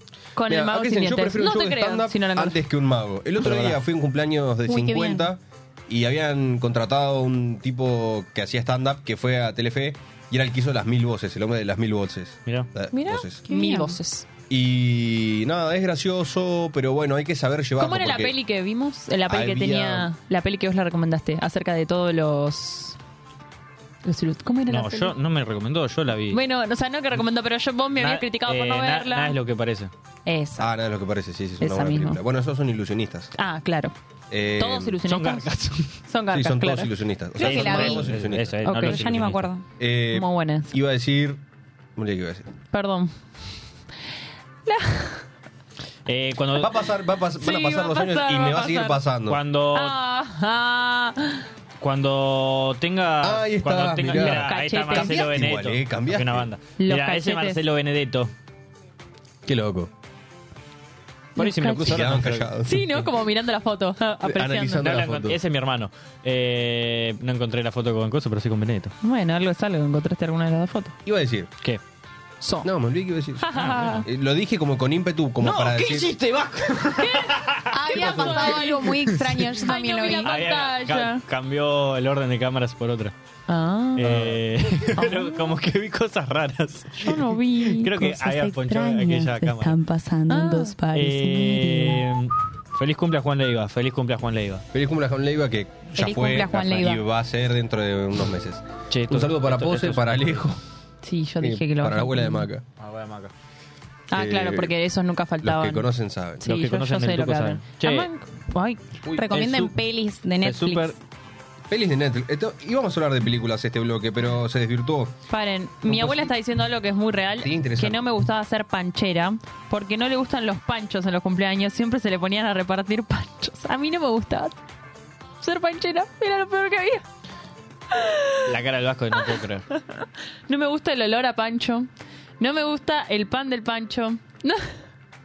Con Mira, el mago acá sin dicen, yo dientes. prefiero No un show te de creo. stand-up Si no la encontré. antes que un mago. El otro Pero día verdad. fui a un cumpleaños de Uy, qué 50 y habían contratado un tipo que hacía stand-up que fue a Telefe y era el que hizo las mil voces, el hombre de las mil voces. Mira. Mira, mil voces. Y nada, es gracioso, pero bueno, hay que saber llevarlo. ¿Cómo era la porque- peli que vimos? Eh, La peli que había- tenía. La peli que vos la recomendaste acerca de todos los. los ilu- ¿Cómo era la No, peli? yo no me recomendó, yo la vi. Bueno, o sea, no que recomendó, pero yo vos me habías Na- criticado por eh, no na- verla. Nada es lo que parece. Esa. Ah, nada, es lo que parece, sí, sí, es una Esa buena misma. película. Bueno, esos son ilusionistas. Ah, claro. Eh, todos ilusionistas. son garcas. Son garcas, Sí, son claro. todos ilusionistas. Creo que la son vi. todos ilusionistas. Eso es, no Ok, los ya ni me ilusionistas. acuerdo. Eh, Muy buenas. Iba a decir... Mirá qué iba a decir. Perdón. Eh, cuando... Va a pasar, va a pas- van a Sí, pasar va a los años pasar, y va me a va a seguir pasar. pasando. Cuando, Ah, ah. cuando tenga. Ahí está, cuando tenga mirá. mirá, ahí está Cachetes. Marcelo Cambiaste igual, Benedetto. eh, cambiaste. que una banda. Los Mirá, ese cachetes. Marcelo Benedetto. Qué loco. Por ahí se me lo cruzo Y ahora. quedaban no creo que- callados. Sí, ¿no? Como mirando la foto, apreciando. No la encont- Ese es mi hermano. Eh, no encontré la foto con Coso, pero sí con Benedetto. Bueno, algo es algo. Encontraste alguna de las dos fotos. Iba a decir. ¿Qué? No, me olvidé que iba a decir. Eh, Lo dije como con ímpetu, como No, para ¿qué decir. hiciste, Vasco? Ah, Había pasado algo muy extraño, yo también lo vi. Había- ca- cambió el orden de cámaras por otra. Ah. Eh, pero como que vi cosas raras. Yo no vi. Creo que Cosas había ponchado extrañas aquella que cámara. Están pasando en dos pares. Eh, feliz cumple a Juan Leiva. Feliz cumple a Juan Leiva. Feliz cumple a Juan Leiva que ya Feliz fue cumple a Juan ya fue, Leiva. y va a ser dentro de unos meses. esto- Un saludo para esto- Pose, esto es- para Alejo, Sí, yo y dije que lo para la abuela de Maca. Ah, Eh, claro, porque de esos nunca faltaban. Los que conocen saben. Sí, yo, yo sé lo que hablan. Además, ay, Recomienden pelis de Netflix. Pelis de Netflix. Esto- íbamos a hablar de películas este bloque, pero se desvirtuó. Paren, mi abuela está diciendo algo que es muy real, Sí, interesante. que no me gustaba ser panchera, porque no le gustan los panchos en los cumpleaños, siempre se le ponían a repartir panchos. A mí no me gustaba ser panchera, era lo peor que había. La cara del Vasco no puedo creer. No me gusta el olor a pancho, no me gusta el pan del pancho. No,